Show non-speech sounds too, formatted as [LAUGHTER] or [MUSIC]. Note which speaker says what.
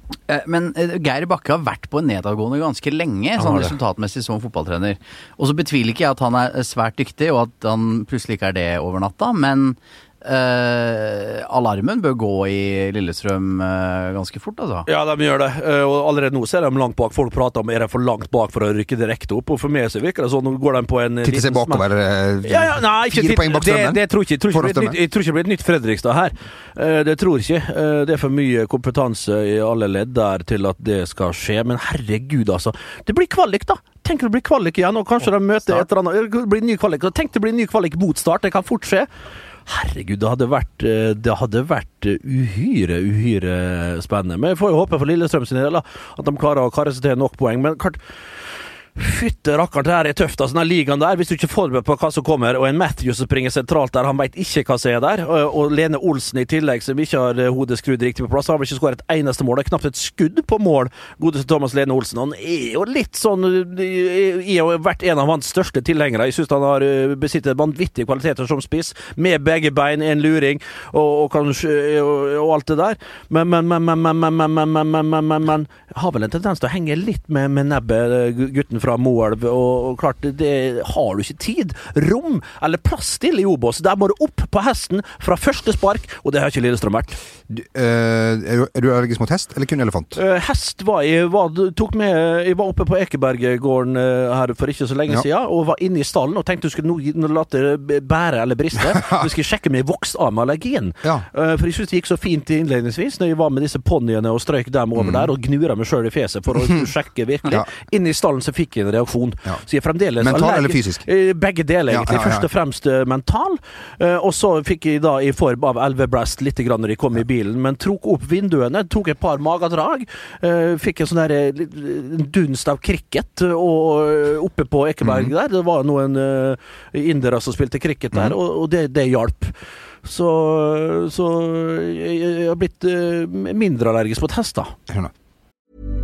Speaker 1: Eh, Men eh, Geir Bakke har vært på en nedadgående ganske lenge, sånn resultatmessig som fotballtrener. Og så betviler ikke jeg at han er svært dyktig, og at han plutselig ikke er det over natta, men eh, alarmen bør gå i Lillestrøm eh, ganske fort, altså.
Speaker 2: Ja, de gjør det. Eh, Og allerede nå ser de langt bak. Folk prater om er de for langt bak for å rykke direkte opp. Og for meg så virker det sånn, nå går de på en
Speaker 3: Titte seg bakover. eh,
Speaker 2: Ja, ja, nei, ikke
Speaker 3: Fire poeng bak
Speaker 2: det,
Speaker 3: strømmen.
Speaker 2: det tror jeg tror ikke, det jeg tror ikke det blir et nytt Fredrikstad her. Eh, Det tror jeg ikke. Eh, Det er for mye kompetanse i alle ledd der til at det skal skje. Men herregud, altså. Det blir kvalik, da! Tenk det blir kvalik igjen, og kanskje de møter et eller annet Det blir ny kvalik. Tenk det blir ny kvalik mot start. Det kan fort skje. Herregud, det hadde vært eh, Det hadde vært eh, uhyre, uhyre spennende. Men jeg får jo håpe for Lillestrøm sin del at de klarer å karre seg til nok poeng. Men klart Fytte rakkeren, det her er tøft. altså Den ligaen der, Hvis du ikke er forberedt på hva som kommer, og en Matthew som springer sentralt der, han veit ikke hva som er der, og, Lene Olsen i tillegg, som ikke har eh, hodet skrudd riktig på plass, har vel ikke skåret et eneste mål. Det er knapt et skudd på mål, godeste Thomas Lene Olsen. Han er jo litt sånn eh, Jeg har vært en av hans største tilhengere. Jeg syns han har besittet vanvittige kvaliteter som spiss, med begge bein, en luring og, og, kanskje, og, og alt det der. Men, men, men, men, men, men, men, men, men, men, men, har vel en tendens til å henge litt med, med nebbet, eh, gu- gutten fra Moelv. Og, og klart, det, har du ikke tid, rom eller plass til i Obos. Der må du opp på hesten fra første spark, og det har ikke Lillestrøm vært.
Speaker 3: Du, øh, er, du, er allergisk mot hest, eller kun elefant?
Speaker 2: Eh, hest var jeg var, tok med Jeg var oppe på Ekeberggården eh, her for ikke så lenge
Speaker 3: Ja.
Speaker 2: siden, og var inne i stallen og tenkte du skulle nå- nå la det bære eller briste. [LAUGHS] Du skulle sjekke om jeg vokste av med allergien.
Speaker 3: Ja.
Speaker 2: Eh, For jeg syns det gikk så fint innledningsvis når jeg var med disse ponniene og strøyk dem over der og gnura meg sjøl i fjeset for å [LAUGHS] sjekke virkelig.
Speaker 3: Ja.
Speaker 2: Inne i stallen så fikk jeg en reaksjon.
Speaker 3: Ja.
Speaker 2: Så jeg fremdeles
Speaker 3: Mental
Speaker 2: allergisk-
Speaker 3: eller fysisk?
Speaker 2: Eh, Begge deler, egentlig.
Speaker 3: ja, ja.
Speaker 2: Først og fremst eh, mental. Eh, Og så fikk jeg da i form av elveblast litt grann når jeg kom i bilen, men tok opp vinduene, tok et par magedrag. Fikk en sånn der litt- en dunst av cricket og oppe på Ekeberg
Speaker 3: Mhm.
Speaker 2: der. Det var noen indere som spilte cricket der,
Speaker 3: Mhm.
Speaker 2: og, det, det hjalp. Så, så jeg, har blitt mindre allergisk mot
Speaker 3: hester.